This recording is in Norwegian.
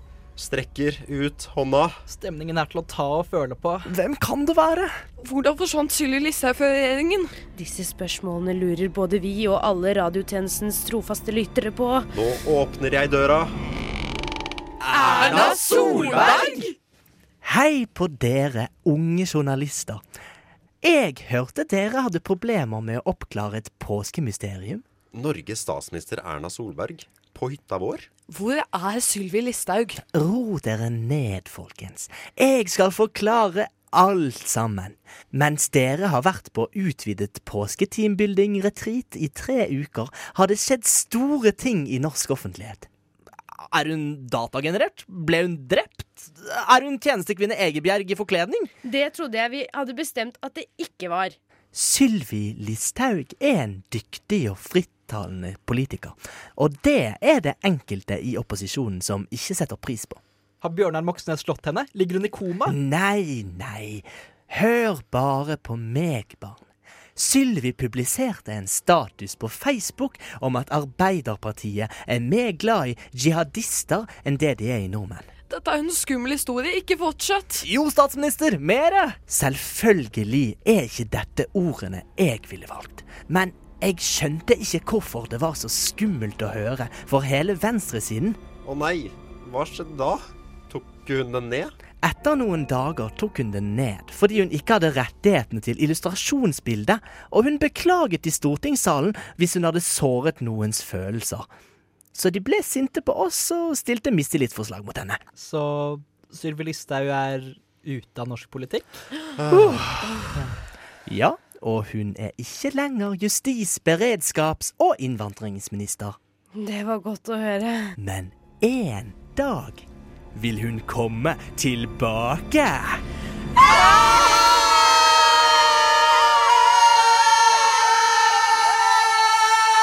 Strekker ut hånda. Stemningen er til å ta og føle på. Hvem kan det være? Hvordan forsvant Sylvi Listhaug fra regjeringen? Disse spørsmålene lurer både vi og alle radiotjenestens trofaste lyttere på. Nå åpner jeg døra. Erna Solberg! Hei på dere, unge journalister. Jeg hørte dere hadde problemer med å oppklare et påskemysterium. Norges statsminister Erna Solberg på hytta vår. Hvor er Sylvi Listhaug? Ro dere ned, folkens. Jeg skal forklare alt sammen. Mens dere har vært på utvidet påsketeambuilding-retreat i tre uker, har det skjedd store ting i norsk offentlighet. Er hun datagenerert? Ble hun drept? Er hun tjenestekvinne Egebjerg i forkledning? Det trodde jeg vi hadde bestemt at det ikke var. Sylvi Listhaug er en dyktig og frittalende politiker. Og det er det enkelte i opposisjonen som ikke setter pris på. Har Bjørnar Moxnes slått henne? Ligger hun i koma? Nei, nei. Hør bare på meg, barn. Sylvi publiserte en status på Facebook om at Arbeiderpartiet er mer glad i jihadister enn det de er i nordmenn. Dette er jo en skummel historie. Ikke fortsett. Jo, statsminister, mere! Selvfølgelig er ikke dette ordene jeg ville valgt. Men jeg skjønte ikke hvorfor det var så skummelt å høre for hele venstresiden. Å nei, hva skjedde da? Tok hun den ned? Etter noen dager tok hun det ned fordi hun ikke hadde rettighetene til illustrasjonsbildet, og hun beklaget i stortingssalen hvis hun hadde såret noens følelser. Så de ble sinte på oss og stilte mistillitsforslag mot henne. Så Sylvi Listhaug er ute av norsk politikk? Ja, og hun er ikke lenger justis-, beredskaps- og innvandringsminister. Det var godt å høre. Men en dag vil hun komme tilbake.